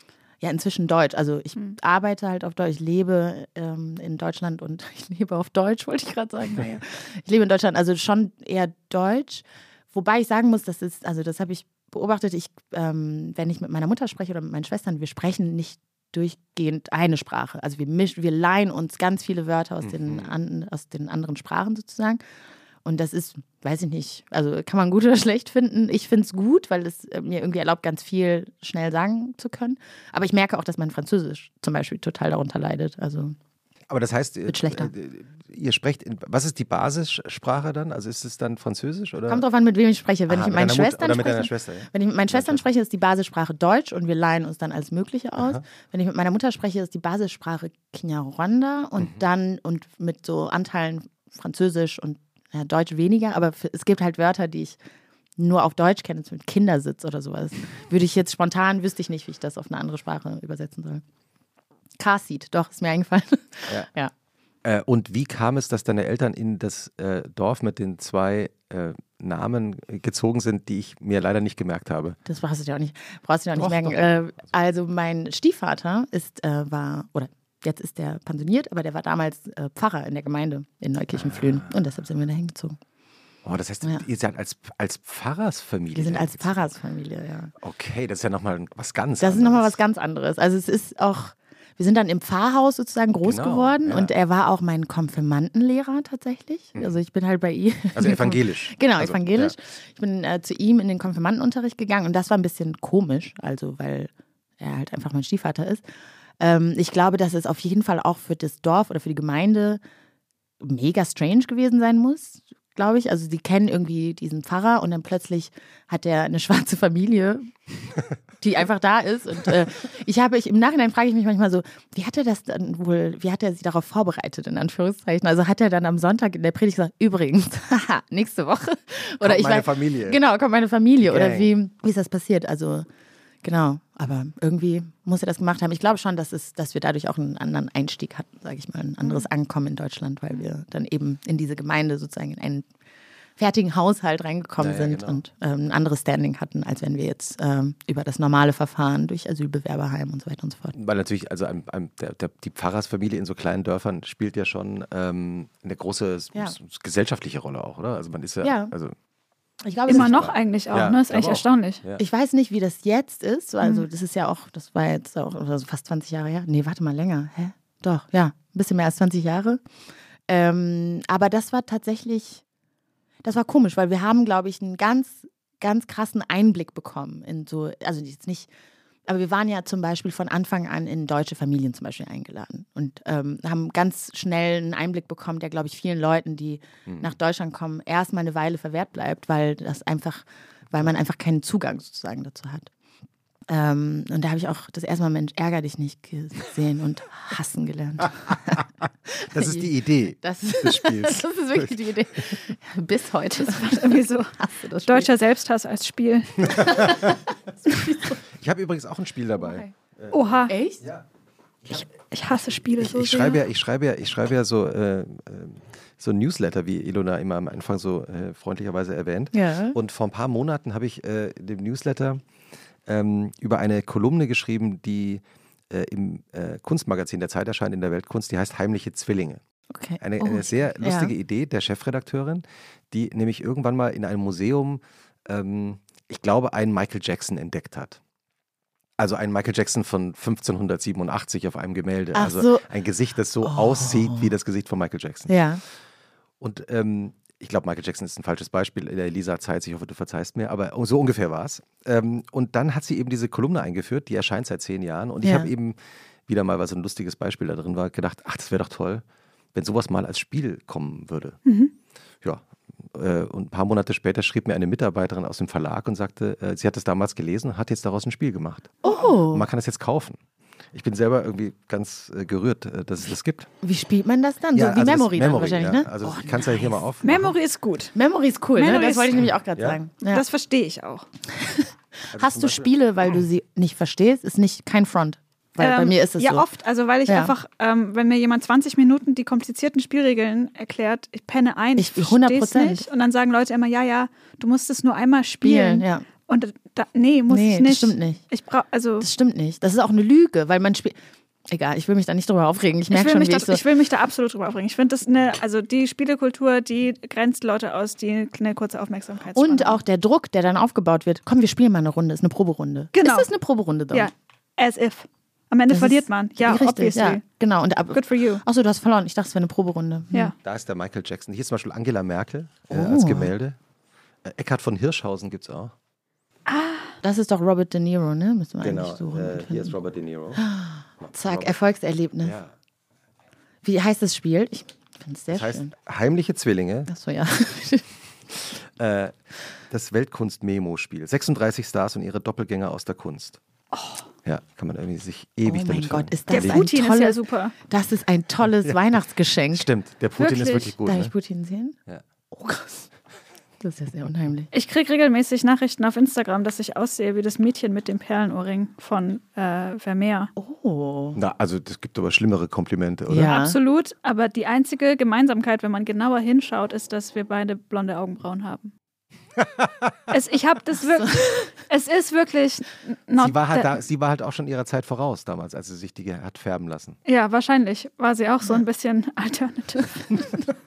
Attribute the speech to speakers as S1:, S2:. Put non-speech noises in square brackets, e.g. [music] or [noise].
S1: ja, inzwischen Deutsch. Also ich arbeite halt auf Deutsch, ich lebe ähm, in Deutschland und [laughs] ich lebe auf Deutsch, wollte ich gerade sagen. Naja. Ich lebe in Deutschland, also schon eher Deutsch. Wobei ich sagen muss, das ist, also das habe ich beobachtet, ich, ähm, wenn ich mit meiner Mutter spreche oder mit meinen Schwestern, wir sprechen nicht durchgehend eine Sprache. Also wir mischen, wir leihen uns ganz viele Wörter aus, den, an, aus den anderen Sprachen sozusagen. Und das ist, weiß ich nicht, also kann man gut oder [laughs] schlecht finden. Ich finde es gut, weil es äh, mir irgendwie erlaubt, ganz viel schnell sagen zu können. Aber ich merke auch, dass mein Französisch zum Beispiel total darunter leidet. Also
S2: Aber das heißt, äh,
S1: Wird schlechter.
S2: äh, ihr sprecht, in, was ist die Basissprache dann? Also ist es dann Französisch? Oder?
S1: kommt drauf an, mit wem ich spreche. Wenn
S2: Aha,
S1: ich mit meinen
S2: deiner Mut-
S1: Schwestern
S2: oder mit deiner
S1: spreche.
S2: Schwester, ja?
S1: Wenn ich mit meinen Schwestern spreche, ist die Basissprache Deutsch und wir leihen uns dann alles Mögliche aus. Wenn ich mit meiner Mutter spreche, ist die Basissprache Kinyarwanda
S2: Mhm.
S1: und dann und mit so Anteilen Französisch und ja, Deutsch weniger. Aber f- es gibt halt Wörter, die ich nur auf Deutsch kenne, zum Beispiel Kindersitz oder sowas. Würde ich jetzt spontan, wüsste ich nicht, wie ich das auf eine andere Sprache übersetzen soll. Carseat, doch, ist mir eingefallen.
S2: Ja.
S1: ja.
S2: Äh, und wie kam es, dass deine Eltern in das äh, Dorf mit den zwei äh, Namen gezogen sind, die ich mir leider nicht gemerkt habe?
S1: Das brauchst du dir auch nicht, brauchst du dir
S2: Doch,
S1: auch nicht merken. Äh, also mein Stiefvater ist, äh, war, oder jetzt ist der pensioniert, aber der war damals äh, Pfarrer in der Gemeinde in Neukirchenflühen.
S2: Ah.
S1: Und deshalb sind wir da hingezogen.
S2: Oh, das heißt,
S1: Ja.
S2: ihr seid als, als Pfarrersfamilie.
S1: Wir sind als
S2: dahingezogen.
S1: Pfarrersfamilie, ja.
S2: Okay, das ist ja nochmal was ganz
S1: Das ist
S2: anderes.
S1: nochmal was ganz anderes. Also es ist auch, wir sind dann im Pfarrhaus sozusagen groß
S2: Genau,
S1: geworden
S2: ja. Hm.
S1: und er war auch mein Konfirmandenlehrer tatsächlich. Also ich bin halt bei ihm. [laughs]
S2: Also evangelisch.
S1: Genau,
S2: also,
S1: evangelisch.
S2: Ja.
S1: Ich bin äh, zu ihm in den Konfirmandenunterricht gegangen und das war ein bisschen komisch, also weil er halt einfach mein Stiefvater ist. Ähm, ich glaube, dass es auf jeden Fall auch für das Dorf oder für die Gemeinde mega strange gewesen sein muss, glaube ich. Also die kennen irgendwie diesen Pfarrer und dann plötzlich hat er eine [laughs] schwarze Familie, die einfach da ist. Und äh, ich habe, ich, im Nachhinein frage ich mich manchmal so, wie hat er das dann wohl, wie hat er sie darauf vorbereitet, in Anführungszeichen? Also hat er dann am Sonntag in der Predigt gesagt, übrigens, [laughs] haha, nächste Woche. Oder
S2: Kommt
S1: ich
S2: meine
S1: weiß-
S2: Familie.
S1: Genau, kommt meine Familie.
S2: Die
S1: Oder
S2: Gang.
S1: wie, wie ist das passiert? Also genau, aber irgendwie muss er das gemacht haben. Ich glaube schon, dass, es, dass wir dadurch auch einen anderen Einstieg hatten, sage ich mal, ein anderes
S2: Mhm.
S1: Ankommen in Deutschland, weil wir dann eben in diese Gemeinde sozusagen in einen fertigen Haushalt reingekommen
S2: Ja, ja,
S1: sind
S2: genau.
S1: und ähm, ein anderes Standing hatten, als wenn wir jetzt ähm, über das normale Verfahren durch Asylbewerberheim und so weiter und so fort.
S2: Weil natürlich, also ein, ein, der, der, die Pfarrersfamilie in so kleinen Dörfern spielt ja schon ähm, eine große s-
S1: Ja.
S2: s- gesellschaftliche Rolle auch, oder? Also man ist ja,
S1: Ja.
S2: also
S1: Also Ich glaube,
S3: Immer
S1: es-
S3: noch eigentlich auch,
S2: Ja,
S3: ne? Ist
S2: glaube
S3: echt
S2: auch.
S3: erstaunlich.
S2: Ja.
S1: Ich weiß nicht, wie das jetzt ist. Also, das ist ja auch, das war jetzt auch also fast 20 Jahre her. Nee, warte mal länger. Hä? Doch, ja, ein bisschen mehr als 20 Jahre. Ähm, aber das war tatsächlich, das war komisch, weil wir haben, glaube ich, einen ganz, ganz krassen Einblick bekommen in so, also jetzt nicht, aber wir waren ja zum Beispiel von Anfang an in deutsche Familien zum Beispiel eingeladen und ähm, haben ganz schnell einen Einblick bekommen, der, glaube ich, vielen Leuten, die
S2: Hm.
S1: nach Deutschland kommen, erstmal eine Weile verwehrt bleibt, weil das einfach, weil man einfach keinen Zugang sozusagen dazu hat. Ähm, und da habe ich auch das erste Mal, Mensch, ärger dich nicht gesehen und
S2: [laughs]
S1: hassen gelernt.
S2: das ist
S1: [laughs]
S2: die Idee.
S1: Das,
S2: Des Spiels.
S1: das ist wirklich die Idee. Bis heute.
S3: Irgendwie so.
S1: Hast du das Spiel.
S3: Deutscher Selbsthass als Spiel.
S2: Ich habe übrigens auch ein Spiel dabei.
S1: Äh,
S3: Oha,
S1: Echt?
S3: ich hasse Spiele
S2: Ich,
S3: so
S2: ich
S3: sehr.
S2: schreibe ja, ich schreibe ja, ich schreibe ja so, äh, äh, so Newsletter, wie Ilona immer am Anfang so äh, freundlicherweise erwähnt.
S1: Ja.
S2: Und vor ein paar Monaten habe ich äh, in dem Newsletter ähm, über eine Kolumne geschrieben, die äh, im äh, Kunstmagazin der Zeit erscheint in der Weltkunst, die heißt Heimliche Zwillinge.
S1: Okay.
S2: [laughs] Eine,
S1: Oh,
S2: eine sehr
S1: ja.
S2: lustige Idee der Chefredakteurin, die nämlich irgendwann mal in einem Museum, ähm, ich glaube, einen Michael Jackson entdeckt hat. Also einen Michael Jackson von 1587 auf einem Gemälde.
S1: Ach
S2: also
S1: so. Oh.
S2: ein Gesicht, das so aussieht wie das Gesicht von Michael Jackson.
S1: Ja.
S2: Und ähm, ich glaube, Michael Jackson ist ein falsches Beispiel Äh, in der Elisa-Zeit. Ich hoffe, du verzeihst mir, aber oh, so ungefähr war es. Ähm, und dann hat sie eben diese Kolumne eingeführt, die erscheint seit zehn Jahren. Und ich
S1: Ja.
S2: habe eben wieder mal, weil so ein lustiges Beispiel da drin war, gedacht, ach, das wäre doch toll, wenn sowas mal als Spiel kommen würde.
S1: Mhm.
S2: Ja. äh, Und ein paar Monate später schrieb mir eine Mitarbeiterin aus dem Verlag und sagte, äh, sie hat das damals gelesen, hat jetzt daraus ein Spiel gemacht. Und
S1: Oh,
S2: man kann es jetzt kaufen. Ich bin selber irgendwie ganz äh, gerührt, äh, dass es das gibt.
S1: wie spielt man das dann? so wie
S2: also das-
S1: Memory, dann
S2: ja.
S1: wahrscheinlich, ne?
S2: Also
S1: oh,
S2: ich kann es ja hier mal auf.
S3: Memory ist gut.
S1: Memory ist cool,
S3: Memory
S1: ne? Das
S3: ist-
S1: wollte ich nämlich auch gerade
S2: Ja.
S1: sagen. Ja.
S3: Das verstehe ich auch.
S2: zum
S1: Hast du
S2: Beispiel-
S1: Spiele, weil du sie nicht verstehst? Ist nicht kein Front. Weil bei
S3: Ähm,
S1: mir ist es
S3: ja,
S1: so.
S3: Ja, oft. Also, weil ich
S1: Ja.
S3: einfach, ähm, wenn mir jemand 20 Minuten die komplizierten Spielregeln erklärt, ich penne ein.
S1: Ich-
S3: versteh's
S1: 100%.
S3: nicht. Und dann sagen Leute immer, ja, ja, du musst es nur einmal spielen.
S1: Spielen, ja.
S3: Und da, nee, muss
S1: Nee,
S3: ich
S1: das
S3: nicht.
S1: stimmt nicht.
S3: Ich brauche, also,
S1: Das stimmt nicht. Das ist auch eine Lüge, weil man spielt. Egal, ich will mich da nicht drüber aufregen. Ich
S3: ich
S1: merke
S3: will,
S1: schon,
S3: mich
S1: wie
S3: da,
S1: ich so.
S3: ich will mich da absolut drüber aufregen. Ich finde das eine, also die Spielekultur, die grenzt Leute aus, die eine kurze Aufmerksamkeit
S1: und auch der Druck, der dann aufgebaut wird. Komm, wir spielen mal eine Runde. Ist eine Proberunde.
S3: Genau.
S1: Ist das eine Proberunde dann?
S3: Ja, as if. Am Ende
S1: Das
S3: verliert
S1: ist
S3: man. Ja,
S1: richtig,
S3: obviously.
S1: Ja, genau. Und ab,
S3: Good for you.
S1: Achso, du hast verloren. Ich dachte, es wäre eine Proberunde. Hm.
S3: Ja.
S2: Da ist der Michael Jackson. Hier ist zum Beispiel Angela Merkel äh,
S1: Oh.
S2: als Gemälde. Äh, Eckhard von Hirschhausen gibt es auch.
S1: Das ist doch Robert De Niro, ne? Müssen wir eigentlich suchen.
S2: äh, hier ist Robert De Niro.
S1: Ah, Zack, Erfolgserlebnis.
S2: Ja.
S1: Wie heißt das Spiel? Ich finde es sehr
S2: Das heißt,
S1: schön.
S2: heimliche Zwillinge, äh,
S1: Achso,
S2: [laughs]
S1: ja.
S2: das Weltkunst-Memo-Spiel. 36 Stars und ihre Doppelgänger aus der Kunst. Ja, kann man irgendwie sich ewig
S1: oh
S2: damit
S1: mein Gott,
S2: finden.
S1: ist
S3: Der
S1: das ein
S3: Putin ist ja
S1: tolles,
S3: super.
S1: Das ist
S2: [laughs]
S1: ein tolles Weihnachtsgeschenk.
S2: Stimmt, der Putin ist
S3: Wirklich?
S2: wirklich gut.
S1: Darf
S2: Ne?
S1: ich Putin sehen?
S2: Ja.
S1: Oh krass. Das ist ja sehr unheimlich.
S3: Ich kriege regelmäßig Nachrichten auf Instagram, dass ich aussehe wie das Mädchen mit dem Perlenohrring von äh, Vermeer.
S1: Oh.
S2: Na, also es gibt aber schlimmere Komplimente, oder?
S1: Ja.
S3: Absolut, aber die einzige Gemeinsamkeit, wenn man genauer hinschaut, ist, dass wir beide blonde Augenbrauen
S1: [laughs]
S3: haben. es, ich habe das wirklich. Es ist wirklich. n- Not
S2: Sie war, halt
S3: that-
S2: da, sie war halt auch schon ihrer Zeit voraus damals, als sie sich die hat färben lassen.
S3: Ja, wahrscheinlich war sie auch so ein bisschen
S1: [laughs]
S3: alternative.